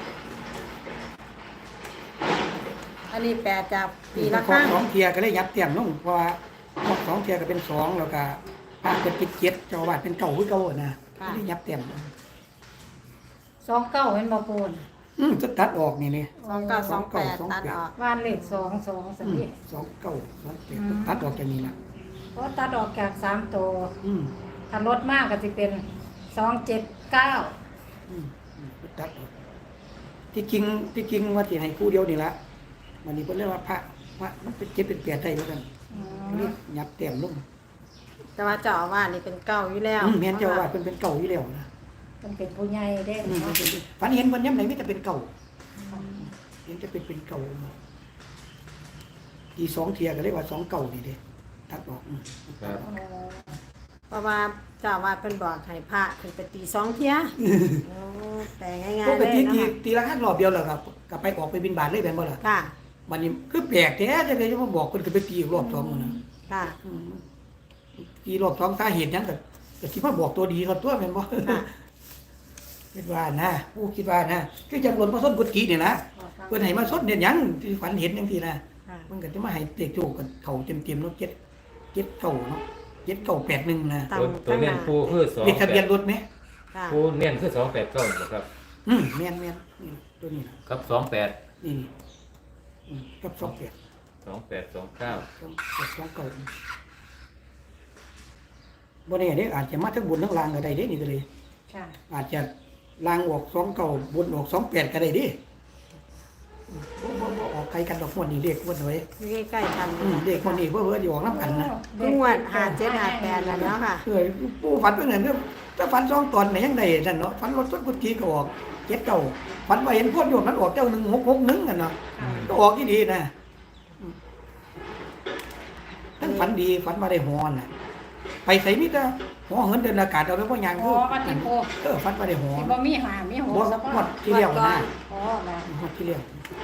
อันนี้แปดจากปีละพคอรั้งสองเทียก็เลยยับเตียมลงเพราะว่าพอสองเทียก็เป็นสองแล้วก็พระเพิ่นเป็นเจ็ดเจ้าวาดเป็นเก้าคือเก้าอะนะก็เลยยับเตียมสองเก้าเห็นบ่ปูนอืมจะตัดออกนี่นี่สองเก้าสองแปดสองตัดแปดออกว่านเลขสองสองสันอืมนี่สองเก้าสองแปดตัดออกจากนี้ละ เพราะตัดออกจากสามตัวอืมถ้าลดมากก็จะเป็นสองเจ็ดเก้าอืมอืมตัดออกที่จริงที่จริงว่าสิให้คู่เดียวนี่ละวันนี้เพิ่นเรียกว่าพระพระมันเป็นเจ็ดเป็นแปดได้แล้วกันเรียกยับเต็มลงแต่ว่าเจ้าอาวาสนี่เป็นเก้าอยู่แล้วอืมแม่นเจ้าว่าเพิ่นเป็นเก่าอยู่แล้วนะมันเป็นผู้ใหญ่เด้อืมเนาะเพิ่นเป็นฝันเห็นเพิ่นยามไหนมีแต่เป็นเก่า เห็นจะเป็นเป็นเก่าทีสองเทียก็เรียกว่าสองเก่านี่เด้ ตัดออกอืมครับเพราะว่าเจ้าอาวาสเป็นบอกให้พระขึ้นไปตีสองเที่ยโอ้แต่ง่ายปๆกเลยติเนาะตีค่ะตีละห้ารอบเดียวแหละครับก็ไปออกไปบินบาทเลยแม่นบ่ล่ะค่ะบัดนี้คือแปลกแท้จังได๋จะมาบอกเพิ่นก็ไปตีอีกรอบสองมื้อนะค่ะ อืมตีรอบสองสาเหตุหยังก็ก็สิมาบอกตัวดีเขาตัวแม่นบ่ค่ะ คิดว่านะผู้คิดว่านะคือจังหลนมาส้นกุฏินี่นะเพิ่นให้มาส้นเนี่ยหยังที่ฝันเห็นจังซี่นะค่ะมันก็จะมาให้เตะโจกกันเขาเต็มๆเนาะเจ็ด เจ็ดเก่าเนาะเจ็ดเก่าแปดหนึ่งนะตามตัวตัวเน้นปูคือสองเลขทะเบียนรถไหมค่ะปูเน้นคือสองแปดเก้าครับอืมแม่นแม่นนี่ตัวนี้นะครับสองแปดนี่นี่อืมกับสองแปดสองแปดสองเก้าสองแปดสองเก่าบ่แน่เด้อาจจะมาทั้งบนทั้งล่างก็ได้เด้นี่ก็เลยค่ะอาจจะล่างออกสองเก่าบนออกสองแปดก็ได้เดิ บ่บ่บ่ออกไกลกันดอกมวดนี่เลขมวดไว้อยู่ใกล้ๆกันอืมเลขมวดนี่เพื่อเพื่อจะออกน้ำกันนะทุกงวดหาเจ็ดหาแปดแล้วเนาะค่ะ เออผู้ฝันเป็นไงเนี่ยถ้าฝันสองตอนไหนยังไงนั่นเนาะฝันรถต้นกุฏิก็ออกเจ็ดเก่าฝันว่าเห็นพวกโยมนั้นออกเจ้าหนึ่งหกหกหนึ่งกันเนาะก็ออกที่ดีนะอืมท่านฝันดีฝันมาได้หอนน่ะ ไปใส่มิตรหอเหินเดินอากาศเอาไปพ่อยังอ๋อปฏิโกเออฝันมาได้หอที่บ่มีหามีหัวบ่สักหมดที่เรียวนะอ๋อนะหมดที่เรียว